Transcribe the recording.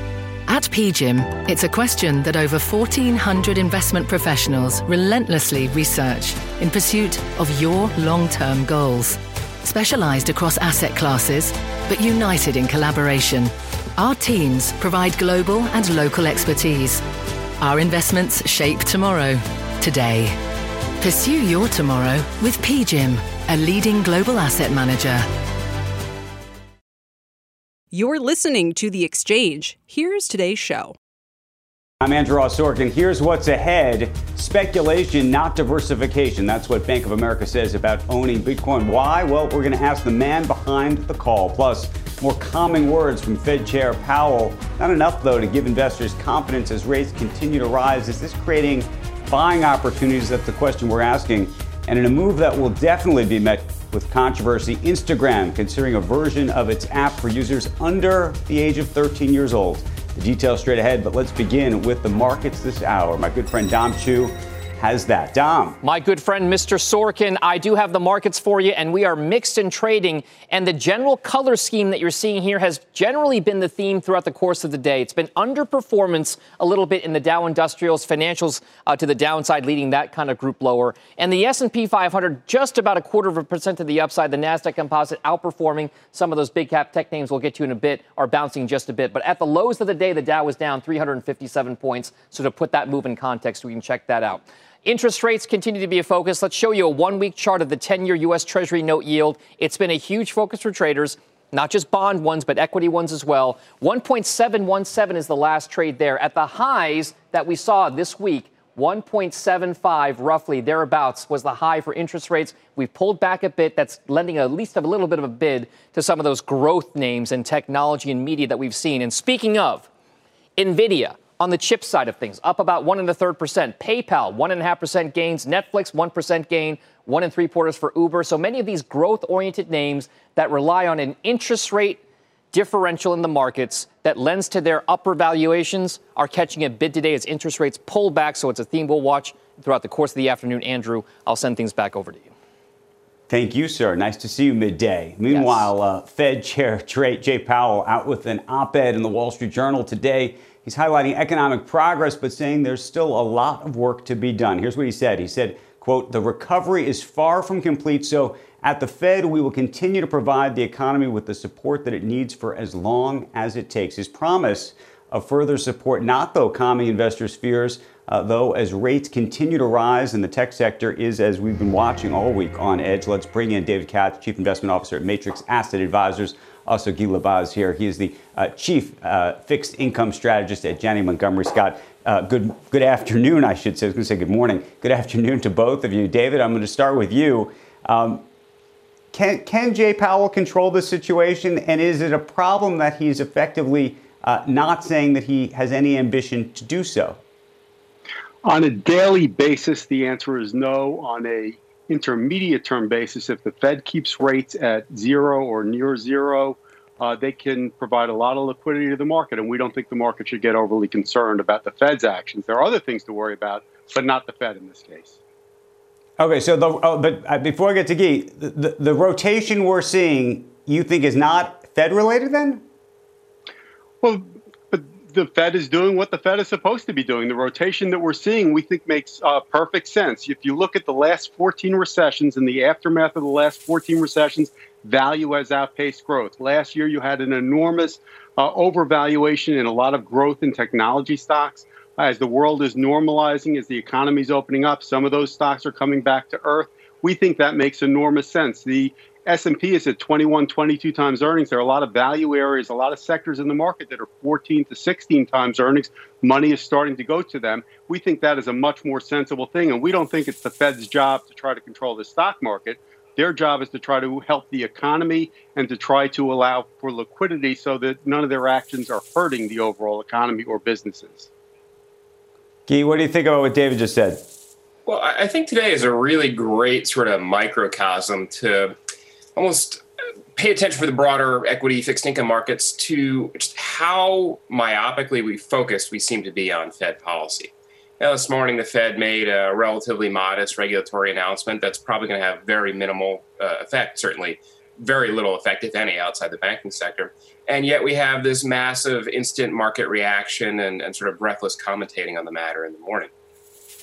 At PGIM, it's a question that over 1,400 investment professionals relentlessly research in pursuit of your long term goals. Specialised across asset classes, but united in collaboration, our teams provide global and local expertise. Our investments shape tomorrow, today. Pursue your tomorrow with PGIM, a leading global asset manager. You're listening to The Exchange. Here's today's show. I'm Andrew Sorkin. Here's what's ahead. Speculation, not diversification. That's what Bank of America says about owning Bitcoin. Why? Well, we're going to ask the man behind the call. Plus, more calming words from Fed Chair Powell. Not enough, though, to give investors confidence as rates continue to rise. Is this creating buying opportunities? That's the question we're asking. And in a move that will definitely be met with controversy, Instagram considering a version of its app for users under the age of 13 years old. The details straight ahead, but let's begin with the markets this hour. My good friend Dom Chu has that. Dom. My good friend, Mr. Sorkin, I do have the markets for you, and we are mixed in trading. And the general color scheme that you're seeing here has generally been the theme throughout the course of the day. It's been underperformance a little bit in the Dow Industrials, financials uh, to the downside, leading that kind of group lower. And the S&P 500 just about a quarter of a percent to the upside. The Nasdaq Composite outperforming. Some of those big cap tech names we'll get to in a bit are bouncing just a bit. But at the lows of the day, the Dow was down 357 points. So to put that move in context, we can check that out. Interest rates continue to be a focus. Let's show you a one week chart of the 10 year U.S. Treasury note yield. It's been a huge focus for traders, not just bond ones, but equity ones as well. 1.717 is the last trade there. At the highs that we saw this week, 1.75 roughly thereabouts was the high for interest rates. We've pulled back a bit. That's lending at least a little bit of a bid to some of those growth names in technology and media that we've seen. And speaking of, Nvidia on the chip side of things, up about one and a third percent. PayPal, one and a half percent gains. Netflix, one percent gain. One and three quarters for Uber. So many of these growth oriented names that rely on an interest rate differential in the markets that lends to their upper valuations are catching a bid today as interest rates pull back. So it's a theme we'll watch throughout the course of the afternoon. Andrew, I'll send things back over to you. Thank you, sir. Nice to see you midday. Meanwhile, yes. uh, Fed Chair Jay Powell out with an op ed in the Wall Street Journal today He's highlighting economic progress, but saying there's still a lot of work to be done. Here's what he said. He said, quote, the recovery is far from complete, so at the Fed, we will continue to provide the economy with the support that it needs for as long as it takes. His promise of further support, not though calming investors' fears, uh, though, as rates continue to rise in the tech sector, is as we've been watching all week on edge. Let's bring in David Katz, Chief Investment Officer at Matrix Asset Advisors. Also, Guy Lebas here. He is the uh, chief uh, fixed income strategist at Janney Montgomery Scott. Uh, good, good afternoon, I should say. I was going to say good morning. Good afternoon to both of you. David, I'm going to start with you. Um, can, can Jay Powell control the situation? And is it a problem that he's effectively uh, not saying that he has any ambition to do so? On a daily basis, the answer is no. On a intermediate term basis, if the Fed keeps rates at zero or near zero, uh, they can provide a lot of liquidity to the market. And we don't think the market should get overly concerned about the Fed's actions. There are other things to worry about, but not the Fed in this case. Okay, so the, oh, but uh, before I get to Guy, the, the, the rotation we're seeing, you think is not Fed related then? Well, the Fed is doing what the Fed is supposed to be doing. The rotation that we're seeing, we think, makes uh, perfect sense. If you look at the last 14 recessions and the aftermath of the last 14 recessions, value has outpaced growth. Last year, you had an enormous uh, overvaluation and a lot of growth in technology stocks. As the world is normalizing, as the economy is opening up, some of those stocks are coming back to earth. We think that makes enormous sense. The S&P is at 21, 22 times earnings. There are a lot of value areas, a lot of sectors in the market that are 14 to 16 times earnings. Money is starting to go to them. We think that is a much more sensible thing, and we don't think it's the Fed's job to try to control the stock market. Their job is to try to help the economy and to try to allow for liquidity so that none of their actions are hurting the overall economy or businesses. Guy, what do you think about what David just said? Well, I think today is a really great sort of microcosm to almost pay attention for the broader equity fixed income markets to just how myopically we focused we seem to be on Fed policy. Now, this morning, the Fed made a relatively modest regulatory announcement that's probably going to have very minimal uh, effect, certainly very little effect, if any, outside the banking sector. And yet we have this massive instant market reaction and, and sort of breathless commentating on the matter in the morning.